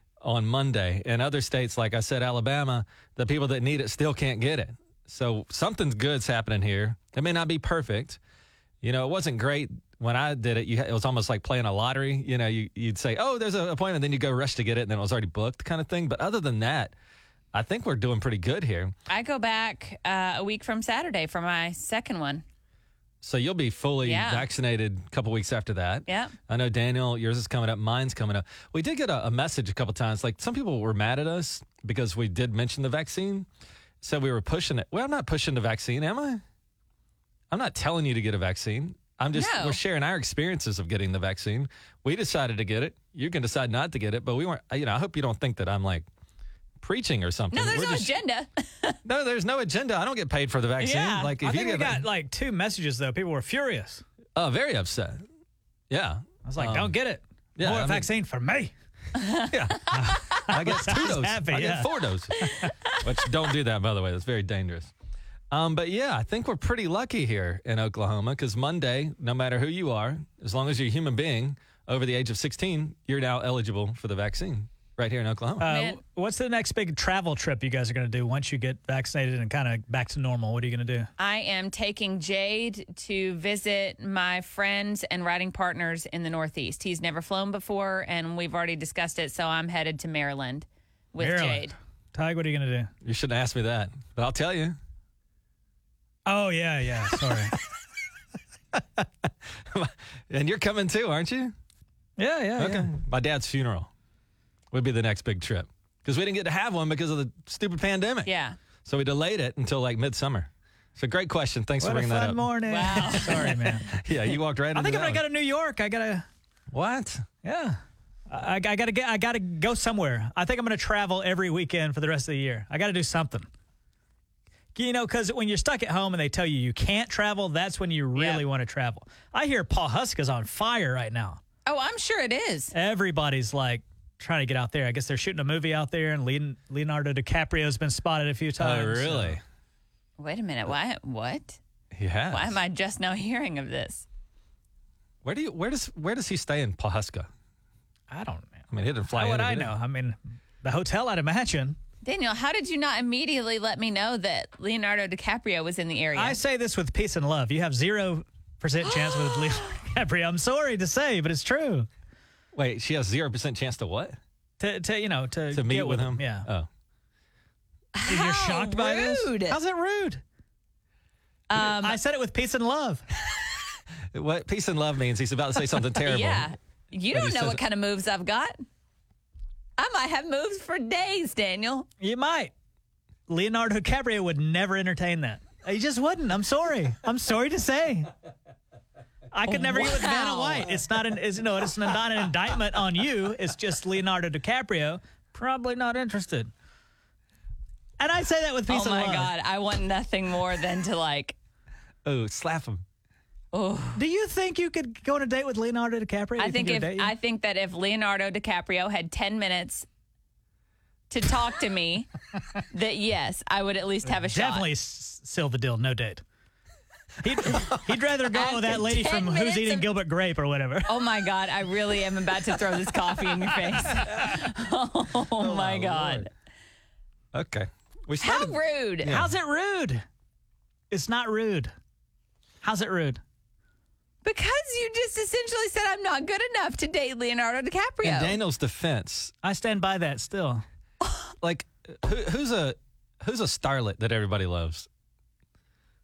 on Monday. In other states, like I said, Alabama, the people that need it still can't get it. So something's good's happening here. It may not be perfect. You know, it wasn't great when I did it. You, it was almost like playing a lottery. You know, you, you'd say, "Oh, there's an appointment," then you go rush to get it, and then it was already booked, kind of thing. But other than that, I think we're doing pretty good here. I go back uh, a week from Saturday for my second one. So you'll be fully Yeah. vaccinated a couple weeks after that. Yep. I know Daniel, yours is coming up, mine's coming up. We did get a, a message a couple times. Like some people were mad at us because we did mention the vaccine. So we were pushing it. Well, I'm not pushing the vaccine, am I? I'm not telling you to get a vaccine. I'm just No. we're sharing our experiences of getting the vaccine. We decided to get it. You can decide not to get it, but we weren't you know, I hope you don't think that I'm like preaching or something. No, there's We're no just- uh, agenda. No, there's no agenda. I don't get paid for the vaccine. Like if I you think get we the- got like two messages though. People were furious. Oh, very upset. Yeah. I was like, don't get it. Um, yeah, More I mean- vaccine for me. Yeah. I guess two Sounds doses. happy, I yeah. get four doses. Which don't do that, by the way. That's very dangerous. Um, but yeah, I think we're pretty lucky here in Oklahoma because Monday, no matter who you are, as long as you're a human being over the age of 16, you're now eligible for the vaccine right here in Oklahoma. Uh, Man. what's the next big travel trip you guys are going to do once you get vaccinated and kind of back to normal? What are you going to do? I am taking Jade to visit my friends and riding partners in the Northeast. He's never flown before, and we've already discussed it. So I'm headed to Maryland with Maryland. Jade. Tig, what are you going to do? you shouldn't ask me that, but I'll tell you. Oh yeah, yeah. Sorry. and you're coming too, aren't you? Yeah, yeah. Okay. yeah. My dad's funeral would be the next big trip because we didn't get to have one because of the stupid pandemic. Yeah. So we delayed it until like midsummer. So great question. Thanks What for a bringing that fun up. morning. Wow. Sorry, man. Yeah, you walked right into I think that I'm gonna one. go to New York. I gotta, What? yeah. I, I gotta get. I gotta go somewhere. I think I'm gonna travel every weekend for the rest of the year. I gotta do something. You know, because when you're stuck at home and they tell you you can't travel, that's when you really Yeah. want to travel. I hear Paul Husk is on fire right now. Oh, I'm sure it is. everybody's like trying to get out there. I guess they're shooting a movie out there, and Leon- Leonardo DiCaprio's been spotted a few Oh, times. really? Wait a minute. Why? What? He has. Why am I just now hearing of this? Where do you? Where does? Where does he stay in Pawhuska? So, I don't know. I mean, he didn't fly. How in would if he I didn't. know? I mean, the hotel I'd imagine. Daniel, how did you not immediately let me know that Leonardo DiCaprio was in the area? I say this with peace and love. You have zero percent chance with Leonardo DiCaprio. I'm sorry to say, but it's true. Wait, she has zero percent chance to what? To, to you know to, To meet get with him? Yeah. Oh, You're shocked by rude. this? How's it rude? Um, I said it with peace and love. what peace and love means? He's about to say something terrible. yeah. You he don't know says- what kind of moves I've got. I might have moves for days, Daniel. You might. Leonardo DiCaprio would never entertain that. He just wouldn't. I'm sorry. I'm sorry to say. I could never get with Vanna Wow. White. It's not an is no, it's not an indictment on you. It's just Leonardo DiCaprio probably not interested. And I say that with peace oh my and love. God. I want nothing more than to like, Oh, slap him. Do you think you could go on a date with Leonardo DiCaprio? I You think he would if date you? I think that if Leonardo DiCaprio had 10 minutes to talk to me, that yes, I would at least have a definitely shot. s- seal the deal, no date. He'd, he'd rather go After with that lady 10 from Who's minutes Eating of- Gilbert Grape or whatever. Oh my God, I really am about to throw this coffee in your face. Oh, my God. Okay. We How started. rude. How's it rude? It's not rude. How's it rude? Because you just essentially said I'm not good enough to date Leonardo DiCaprio. in Daniel's defense, I stand by that still. like who, who's a who's a starlet that everybody loves?